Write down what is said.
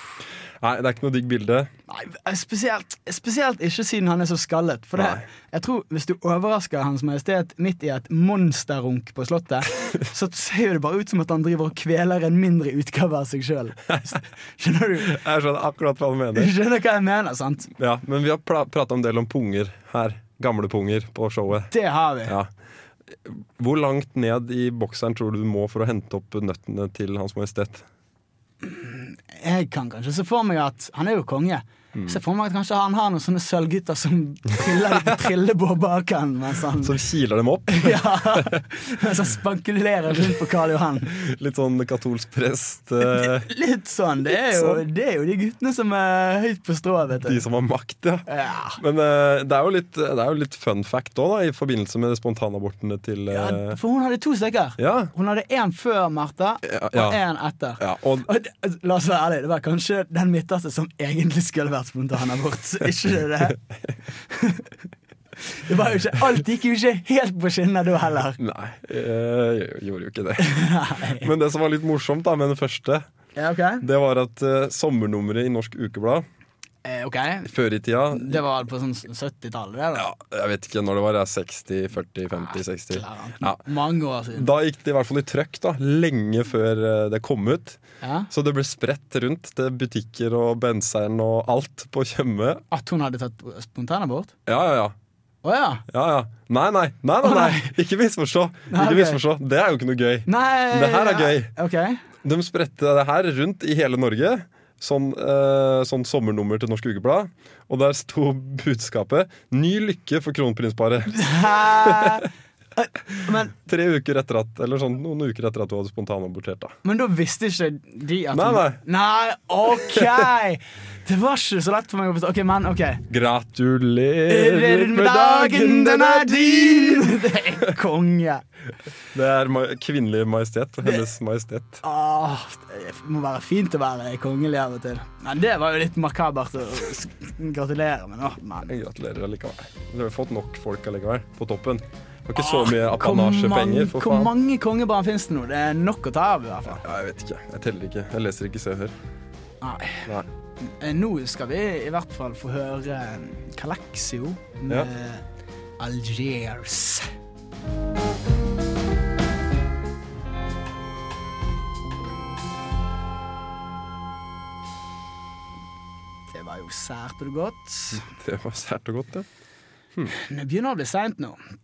Nei, det er ikke noe digg bilde. Nei, eh, spesielt, spesielt ikke siden han er så skallet. For det, Nei. jeg tror Hvis du overrasker Hans Majestet midt i et monsterrunk på Slottet, så ser jo det bare ut som at han driver og kveler en mindre utgave av seg sjøl. Skjønner du? Jeg skjønner akkurat hva du Du mener. skjønner hva jeg mener, sant? Ja, Men vi har pra prata en del om punger her. Gamle punger på showet. Det har vi. Ja. Hvor langt ned i bokseren tror du du må for å hente opp nøttene til Hans Majestet? Jeg kan kanskje se for meg at Han er jo konge. Mm. Se for meg at kanskje han har noen sånne sølvgutter som triller litt trillebårbaken mens han Som kiler dem opp? ja, mens han spankulerer rundt på Karl Johan. Litt sånn katolsk prest. eh, Litt sånn. Det er jo, Litt det er jo de guttene som er høyt på strået, vet De du. som har makt, ja. Ja. Men eh, det, er jo litt, det er jo litt fun fact òg, da, i forbindelse med spontanabortene til Ja, eh, For hun hadde to stykker. ja. Hun hadde én før Martha, Ja, ja. og én etter. ja. Og Og det- altså, La oss være ærlige, det var kanskje den midterste som egentlig skulle vært spontanabort. Ikke det? Det var jo ikke, alt gikk jo ikke helt på skinner da heller. Nei, eh, jeg gjorde jo ikke det. Men det som var litt morsomt da med den første, Ja, ok. det var at eh, sommernummeret i Norsk Ukeblad Eh, ok. før i tida Det var på sånn 70-tallet, det, da. ja, Jeg vet ikke når det var. ja, 60, 40, 50, 60. Eller annet. Ja. Mange år siden. Da gikk det i hvert fall i trøkk, da, lenge før eh, det kom ut. Ja. Så det ble spredt rundt til butikker og benseren og alt på Tjøme. At hun hadde tatt spontanabort? Ja, ja, ja. Å ja. ja, ja. Nei, nei, nei, nei, nei. ikke misforstå! Nei, Ikke ok. misforstå. Det er jo ikke noe gøy. Nei Det her er gøy. Ok. De spredte det her rundt i hele Norge. Sånn, eh, sånn sommernummer til Norsk Ukeblad. Og der sto budskapet 'Ny lykke for kronprinsparet'. Hæ? Eh, Men, Tre uker etter at, eller sånn noen uker etter at du hadde spontanabortert. da. men da visste ikke de at Nei, hun- nei. Nei, OK! Det var ikke så lett for meg å forstå. Ok, Men OK. Gratulerer med dagen, den er din! Det er konge. Det er ma kvinnelig majestet. Hennes majestet. Åh, Ah, det må være fint å være kongelig av og til. Men det var jo litt makabert å s- gratulere med, nå. Men Jeg gratulerer allikevel. Du har jo fått nok folk allikevel, på toppen. Det var ikke så mye apanasjepenger, for Ah, Hvor faen. mange kongebarn finnes det nå? Det er nok å ta av, i hvert fall. Ja, jeg vet ikke. Jeg teller ikke. Jeg leser ikke Se og Hør. Nei. Nei. Eh, Nå skal vi i hvert fall få høre Kalexio med Algiers. Det var jo sært og godt. Det var sært og godt, det. Men det begynner å bli seint nå.